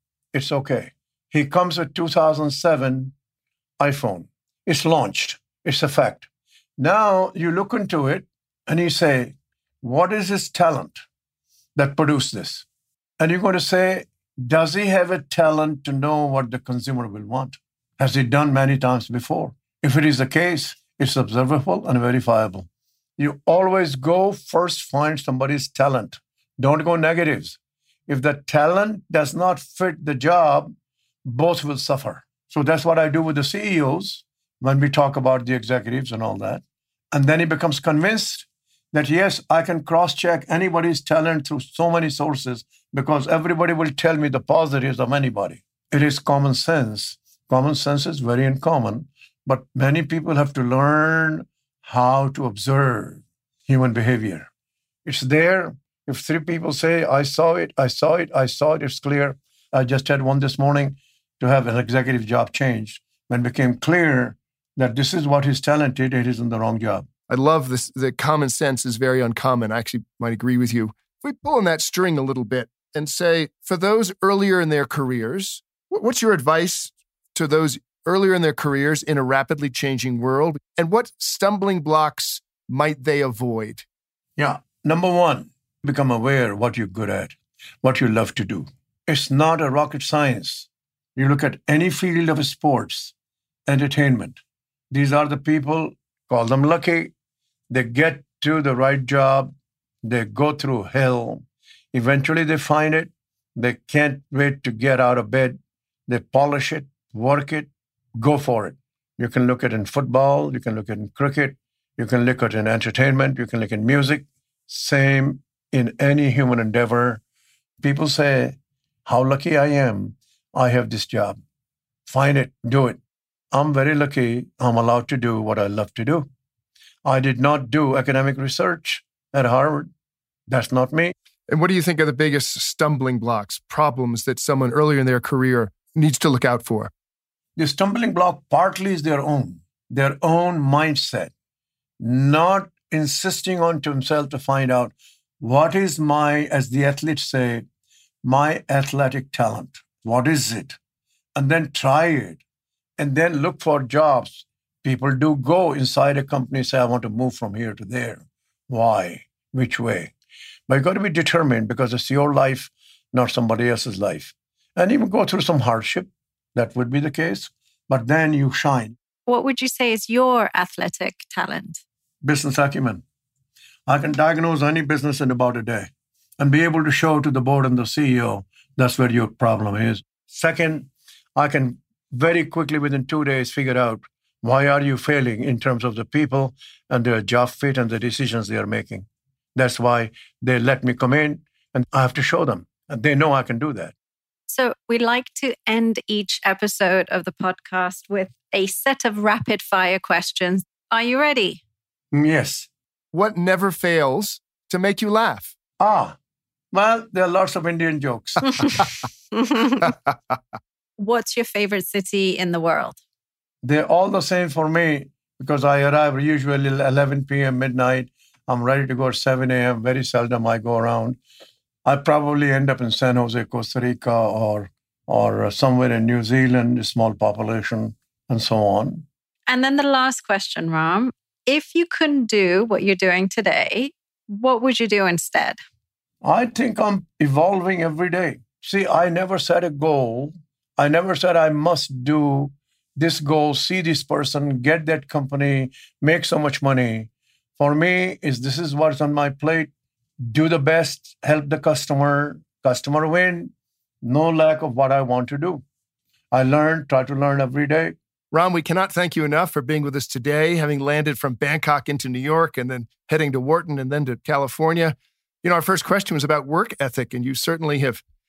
it's okay. He comes with 2007 iPhone. It's launched. It's a fact. Now you look into it and you say, what is his talent that produced this? And you're going to say, does he have a talent to know what the consumer will want? Has he done many times before? If it is the case, it's observable and verifiable. You always go first find somebody's talent. Don't go negatives. If the talent does not fit the job, both will suffer. So that's what I do with the CEOs when we talk about the executives and all that. And then he becomes convinced that yes, I can cross check anybody's talent through so many sources because everybody will tell me the positives of anybody. It is common sense. Common sense is very uncommon But many people have to learn how to observe human behavior. It's there. If three people say, I saw it, I saw it, I saw it, it's clear. I just had one this morning to have an executive job changed when it became clear that this is what he's talented, it is in the wrong job. I love this. The common sense is very uncommon. I actually might agree with you. If we pull on that string a little bit and say, for those earlier in their careers, what's your advice to those earlier in their careers in a rapidly changing world? And what stumbling blocks might they avoid? Yeah. Number one, become aware what you're good at, what you love to do. It's not a rocket science. You look at any field of sports, entertainment. These are the people, call them lucky. They get to the right job. They go through hell. Eventually they find it. They can't wait to get out of bed. They polish it, work it, go for it. You can look at in football, you can look at in cricket, you can look at in entertainment, you can look at in music. Same in any human endeavor. People say, How lucky I am, I have this job. Find it, do it. I'm very lucky I'm allowed to do what I love to do. I did not do academic research at Harvard. That's not me. And what do you think are the biggest stumbling blocks, problems that someone earlier in their career needs to look out for? The stumbling block partly is their own, their own mindset, not insisting on to himself to find out what is my, as the athletes say, my athletic talent. What is it? And then try it. And then look for jobs. People do go inside a company, say, I want to move from here to there. Why? Which way? But you've got to be determined because it's your life, not somebody else's life. And even go through some hardship. That would be the case. But then you shine. What would you say is your athletic talent? Business acumen. I can diagnose any business in about a day and be able to show to the board and the CEO that's where your problem is. Second, I can very quickly within two days figure out why are you failing in terms of the people and their job fit and the decisions they are making. That's why they let me come in and I have to show them. And they know I can do that. So we like to end each episode of the podcast with a set of rapid fire questions. Are you ready? Yes. What never fails to make you laugh? Ah, well, there are lots of Indian jokes. What's your favorite city in the world? They're all the same for me because I arrive usually 11 p.m., midnight. I'm ready to go at 7 a.m. Very seldom I go around. I probably end up in San Jose, Costa Rica, or or somewhere in New Zealand, a small population, and so on. And then the last question, Ram. If you couldn't do what you're doing today, what would you do instead? I think I'm evolving every day. See, I never set a goal. I never said I must do this goal, see this person, get that company, make so much money. For me, is this is what's on my plate. Do the best, help the customer, customer win. No lack of what I want to do. I learn, try to learn every day. Ram, we cannot thank you enough for being with us today, having landed from Bangkok into New York and then heading to Wharton and then to California. You know, our first question was about work ethic, and you certainly have